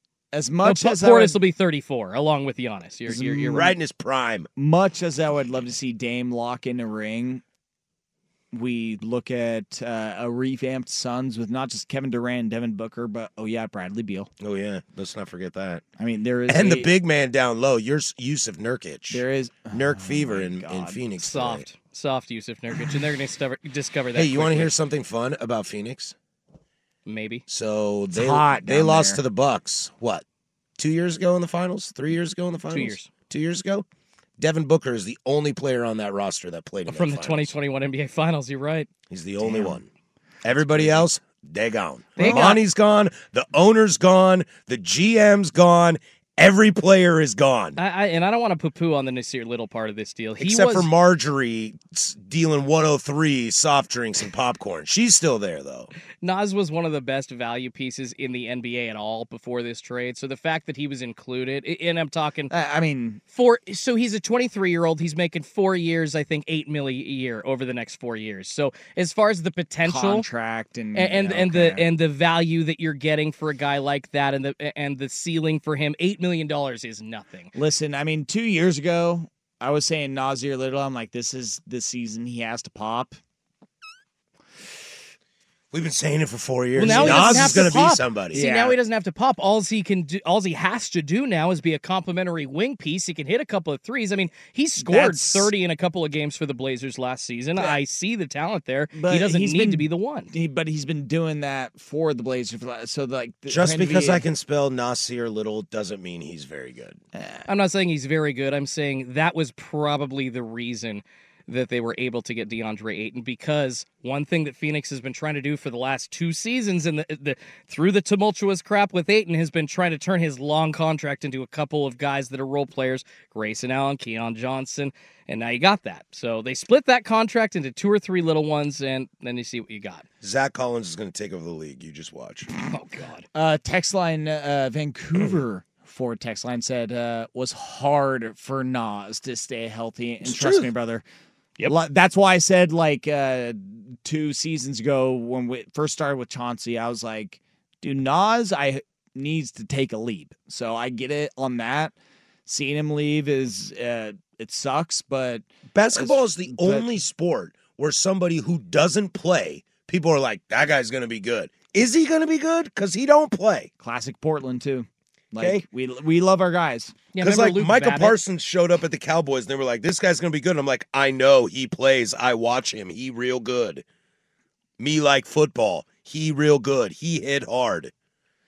as much no, as I Portis would- will be 34 along with Giannis. You're, As you're, you're right in his prime. much as I would love to see Dame lock in a ring, we look at uh, a revamped Suns with not just Kevin Durant and Devin Booker, but oh yeah, Bradley Beal. Oh yeah, let's not forget that. I mean, there is and a- the big man down low, yours Yusuf Nurkic. There is Nurk fever in, in Phoenix. today. Oh soft, soft Yusuf Nurkic, and they're going to discover that. Hey, you want to quickly. hear something fun about Phoenix? Maybe. So It's they hot they down lost there. to the Bucks. What? Two years ago in the finals? Three years ago in the finals? years. Two years ago. Devin Booker is the only player on that roster that played in from the that final. 2021 NBA Finals? You're right. He's the only one. Everybody else, they gone. They got- Monty's gone. The owner's gone. The GM's gone. Every player is gone. I, I, and I don't want to poo-poo on the Nasir Little part of this deal. He Except was, for Marjorie s- dealing 103 soft drinks and popcorn. She's still there, though. Nas was one of the best value pieces in the NBA at all before this trade. So the fact that he was included, i- and I'm talking, I mean, four. So he's a 23 year old. He's making four years, I think, eight milli a year over the next four years. So as far as the potential contract and A- and yeah, and okay. the and the value that you're getting for a guy like that, and the and the ceiling for him, eight million dollars is nothing. Listen, I mean, two years ago, I was saying Nazir Little. I'm like, this is the season he has to pop. We've been saying it for four years. Well, now he doesn't Nas have is going to to be pop. somebody. See, now he doesn't have to pop. All he can do, all he has to do now is be a complimentary wing piece. He can hit a couple of threes. I mean, he scored That's- thirty in a couple of games for the Blazers last season. I see the talent there. But he doesn't he's need been- to be the one. He, but he's been doing that for the Blazers. for the- So like, the- Just Renvi- because I can spell Nasir Little doesn't mean he's very good. I'm not saying he's very good. I'm saying that was probably the reason that they were able to get DeAndre Ayton because one thing that Phoenix has been trying to do for the last two seasons and the, the through the tumultuous crap with Ayton has been trying to turn his long contract into a couple of guys that are role players, Grayson Allen, Keon Johnson, and now you got that. So they split that contract into two or three little ones and then you see what you got. Zach Collins is going to take over the league. You just watch. Oh God. Uh, text line uh, Vancouver for text line said uh, was hard for Nas to stay healthy. And It's trust true. me, brother. Yep. That's why I said like uh, two seasons ago when we first started with Chauncey, I was like, dude, Nas, I needs to take a leap. So I get it on that. Seeing him leave is uh, it sucks, but Basketball is the but- only sport where somebody who doesn't play, people are like, that guy's going to be good. Is he going to be good? Because he don't play. classic Portland too. Like Okay. we we love our guys. Because like Michael Parsons showed up at the Cowboys, and they were like, "This guy's gonna be good." And I'm like, "I know he plays. I watch him. He real good. Me like football. He real good. He hit hard."